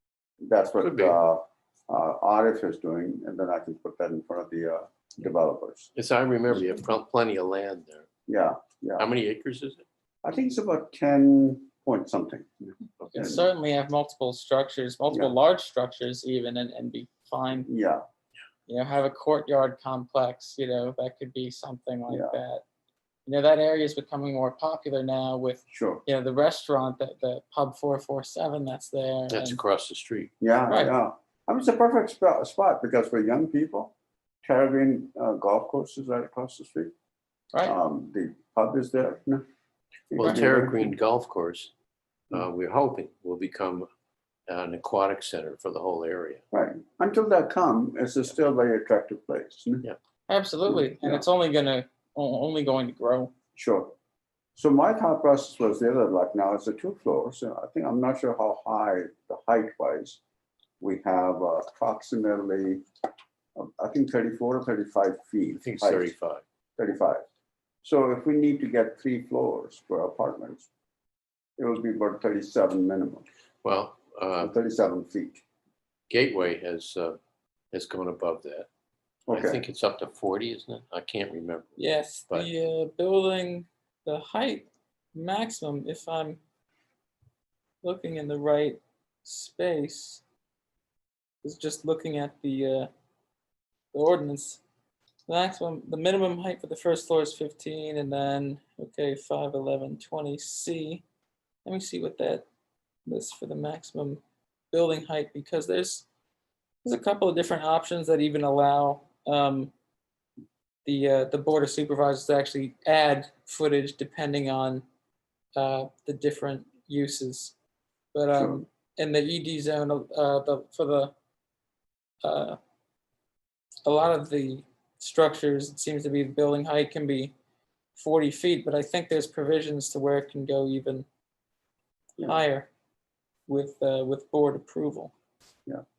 That's what Could be. uh, uh, RF is doing, and then I can put that in front of the uh, developers. Yes, I remember you have pl- plenty of land there. Yeah, How many acres is it? I think it's about ten point something. You Yeah. certainly have multiple structures, multiple large structures even, and, and be fine, Yeah, you know, have a courtyard complex, you know, that could be something like Yeah. that. You know, that area is becoming more popular now with, sure. you know, the restaurant, that, the pub four four seven that's there. That's and- across the street. Yeah, Right. yeah. I mean, it's a perfect spot, spot because for young people, Caribbean uh, Golf Course is right across the street. Right, Um, the pub is there. no? Well, Yeah. Terra Green Golf Course, uh, we're hoping will become uh, an aquatic center for the whole area. Right. Until that come, it's a still very attractive place. no? absolutely, and Yeah. it's only gonna, o- only going to grow. Sure. So my thought process was the other, like now it's a two floors. So I think, I'm not sure how high the height wise. We have uh, approximately, uh, I think thirty-four or thirty-five feet. I think it's height. 35. 35. So if we need to get three floors for apartments, it will be about 37 minimum, Well, uh, uh, 37 feet. Gateway has, uh, has gone above that. I Okay, think it's up to 40, isn't it? I can't remember. Yes, But- the uh, building, the height maximum, if I'm looking in the right space, is just looking at the, uh, the ordinance. The maximum, the minimum height for the first floor is fifteen and then, okay, five, eleven, twenty C. Let me see what that lists for the maximum building height because there's, there's a couple of different options that even allow, um, the, uh, the board of supervisors to actually add footage depending on, uh, the different uses. But, um, in the ED zone, uh, the, for the, uh, a lot of the structures, it seems to be the building height can be forty feet, but I think there's provisions to where it can go even Yeah. higher with, uh, with board approval.